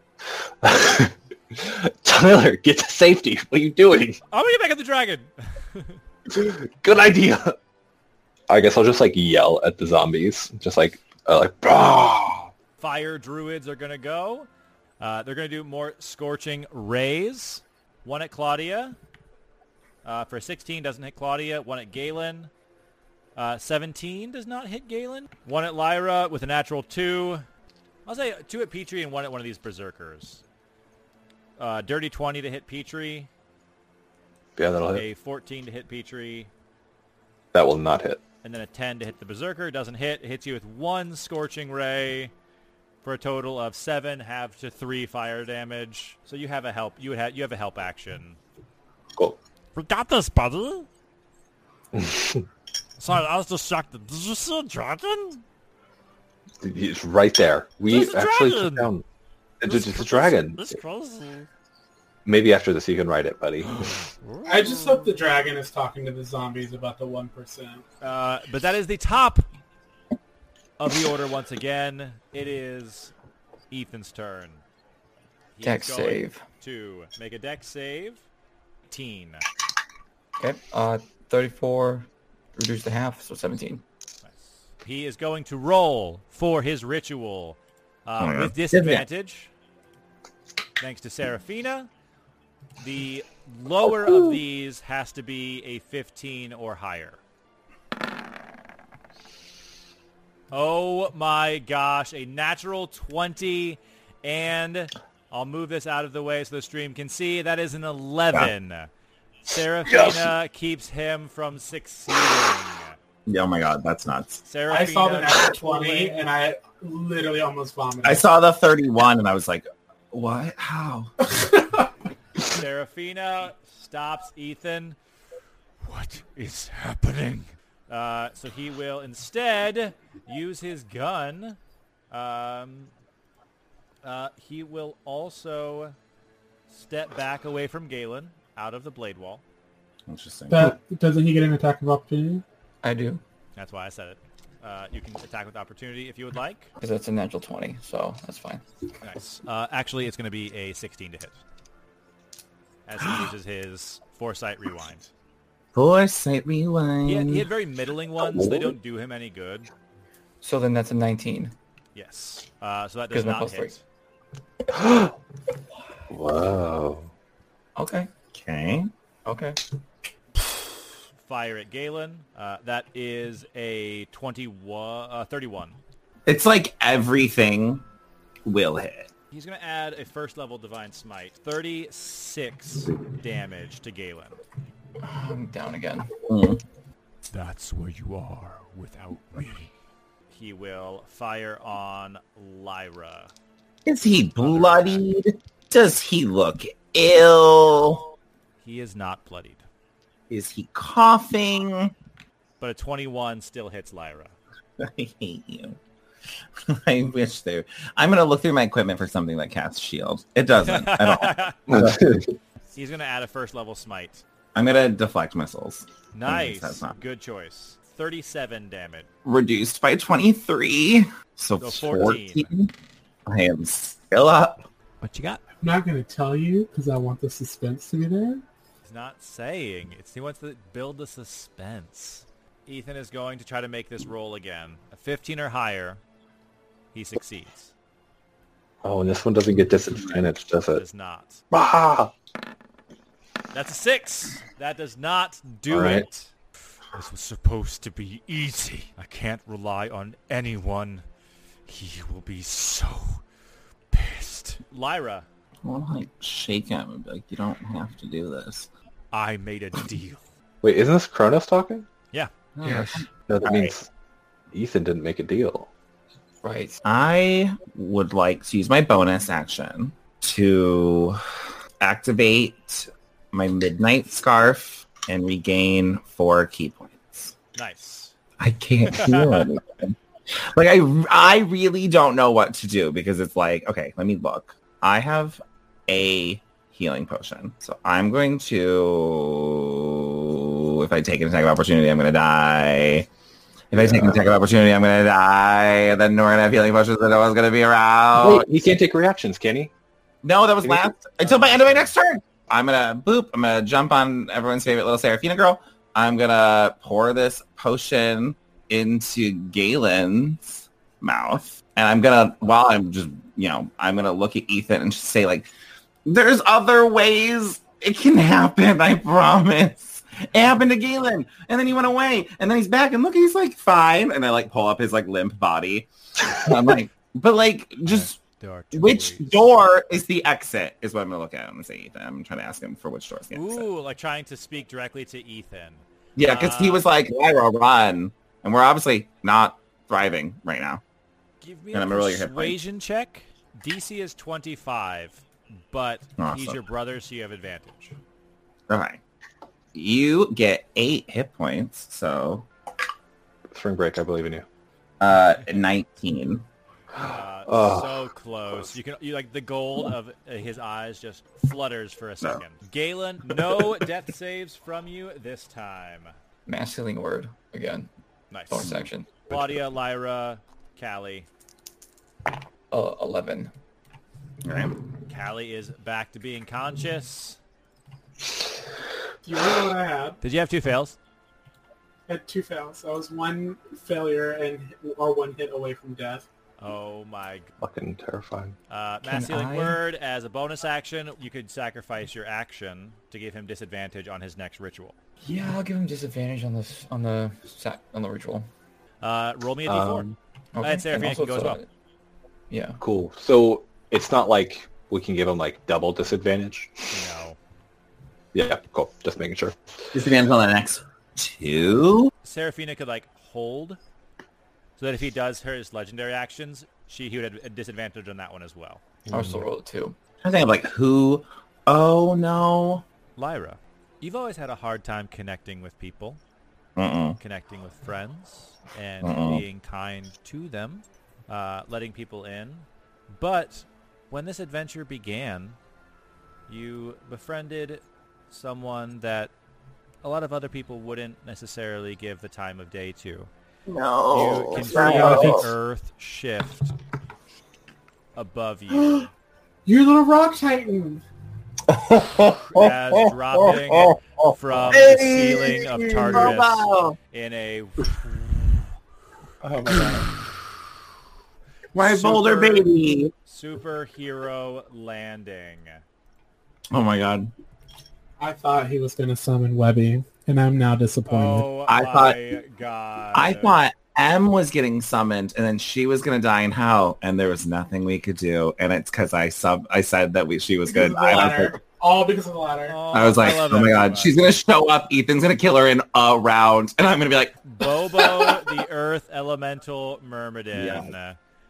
Tyler, get to safety. What are you doing? I'm gonna get back at the dragon. Good idea. I guess I'll just like yell at the zombies. Just like, uh, like, "Bah!" Fire druids are gonna go. Uh, they're gonna do more scorching rays. One at Claudia. Uh, for 16 doesn't hit Claudia. One at Galen. Uh, 17 does not hit Galen. One at Lyra with a natural two. I'll say two at Petrie and one at one of these berserkers. Uh, dirty 20 to hit Petrie. yeah, that'll hit. A 14 to hit Petrie. That will not hit. And then a 10 to hit the berserker. Doesn't hit. It hits you with one scorching ray for a total of seven half to three fire damage. So you have a help. You would have you have a help action. Cool. We got this, buddy. Sorry, I was distracted. Did you see a dragon? It's right there. We There's a actually dragon! took down. It's just a dragon. Mm-hmm. crazy. Maybe after this you can write it, buddy. I just hope the dragon is talking to the zombies about the 1%. Uh, but that is the top of the order once again. It is Ethan's turn. He is Dex going save. To make a deck save. Teen. Okay. Uh, 34. Reduce to half, so 17. He is going to roll for his ritual uh, Oh, yeah. with disadvantage, thanks to Seraphina. The lower of these has to be a 15 or higher. Oh my gosh, a natural 20. And I'll move this out of the way so the stream can see. That is an Ah. 11. Seraphina keeps him from succeeding. Yeah, oh my god, that's nuts. Seraphina, I saw the natural roll 20 a- and I literally almost vomited. I saw the 31 and I was like, what? How? Serafina stops Ethan. What is happening? Uh, so he will instead use his gun. Um, uh, he will also step back away from Galen out of the blade wall. Interesting. That doesn't he get an attack of opportunity? I do. That's why I said it. Uh, you can attack with opportunity if you would like. Because that's a natural 20, so that's fine. Nice. Uh, actually, it's going to be a 16 to hit. As he uses his foresight rewind. Foresight He had, rewind. he Mm. had very middling ones. They don't do him any good. So then that's a 19. Yes. Uh, so that does Because my not plus hit. three. Wow. Okay. Okay. Okay. Fire at Galen. Uh, that is a 21, uh, 31. It's like everything will hit. He's going to add a first level Divine Smite. 36 damage to Galen. I'm down again. That's where you are without me. He will fire on Lyra. Is he bloodied? Does he look ill? He is not bloodied. Is he coughing? But a 21 still hits Lyra. I hate you. I wish there. I'm gonna look through my equipment for something that casts shield. It doesn't at all. Oh, He's going to add a first level Smite. I'm gonna deflect missiles. Nice. that's not- Good choice. 37 damage. Reduced by 23, so So 14. 14. I am still up. What you got? I'm not going to tell you because I want the suspense to be there. He's not saying. It's he wants to build the suspense. Ethan is going to try to make this roll again. A 15 or higher, he succeeds. Oh, and this one doesn't get disadvantaged, does it? Does not. Ah! That's a six. That does not do All right. it. This was supposed to be easy. I can't rely on anyone. He will be so pissed. Lyra, Well, like shake him and be like, "You don't have to do this." I made a deal. Wait, isn't this Kronos talking? Yeah. Yes. No, that All right. means Ethan didn't make a deal. Right. I would like to use my bonus action to activate my midnight scarf and regain four key points. Nice. I can't heal anything. Like I, I really don't know what to do because it's like, okay, let me look. I have a healing potion, so I'm going to. If I take an attack of opportunity, I'm going to die. If I take an attack of opportunity, I'm going to die. Then we're going to have healing potions that no one's going to be Uh, around. Wait, he can't take reactions, can he? No, that was Maybe- last until my end of my next turn. I'm gonna boop. I'm gonna jump on everyone's favorite little Seraphina girl. I'm gonna pour this potion into Galen's mouth, and I'm gonna while I'm just you know I'm gonna look at Ethan and just say like, "There's other ways it can happen. I promise." It happened to Galen, and then he went away, and then he's back, and look, he's like fine. And I like pull up his like limp body. I'm like, but like just There are which door is the exit? Is what I'm gonna look at. I'm gonna say Ethan. I'm trying to ask him for which door is the exit. Ooh, like trying to speak directly to Ethan. Yeah, because he Uh, was like, "Lyra, run," and we're obviously not thriving right now. Give me And a I'm really hit by- persuasion check. DC is 25, but he's Awesome. your brother, so you have advantage. Okay, you get eight hit points, so Spring break, I believe in you. uh, nineteen. Uh, Ugh. so close. You can you like the gold of uh, his eyes just flutters for a second. Galen, no death saves from you this time. Mass healing word again. Bonus Nice. action. Claudia, Lyra, Callie. Uh, 11. All right. Callie is back to being conscious. You know what I had? Did you have two fails? I had two fails. I was one failure and or one hit away from death. Oh my. g- Fucking terrifying. Uh, mass Can healing I- word as a bonus action. You could sacrifice your action to give him disadvantage on his next ritual. Yeah, I'll give him disadvantage on this on the sac, on the ritual. Uh, roll me a d4. Um, And Seraphina also can go as it's, well. uh, Yeah. Cool. So it's not like we can give him like double disadvantage. no. Yeah, cool. Just making sure. Disadvantage on the next two? Seraphina could like hold, so that if he does his legendary actions, she he would have a disadvantage on that one as well. I was still roll a two. I think of like who? Oh no. Lyra, you've always had a hard time connecting with people, Mm-mm. connecting with friends, and Uh-uh. being kind to them, uh, letting people in. But when this adventure began, you befriended someone that a lot of other people wouldn't necessarily give the time of day to. No. You can Sorry. feel the earth shift above you You little rock titan. as dropping from the ceiling of Tartarus in a Oh my god. My boulder Super- baby. superhero landing. Oh my god. I thought he was gonna summon Webby, and I'm now disappointed. Oh I my thought- god. I thought M was getting summoned and then she was gonna die in hell and there was nothing we could do and it's cause I sub I said that we she was Because gonna of the die. I was like- ladder. All because of the ladder. Oh, I was like, love oh my that so god, much. she's gonna show up. Ethan's gonna kill her in a round, and I'm gonna be like, Bobo, the Earth Elemental Myrmidon. Uh,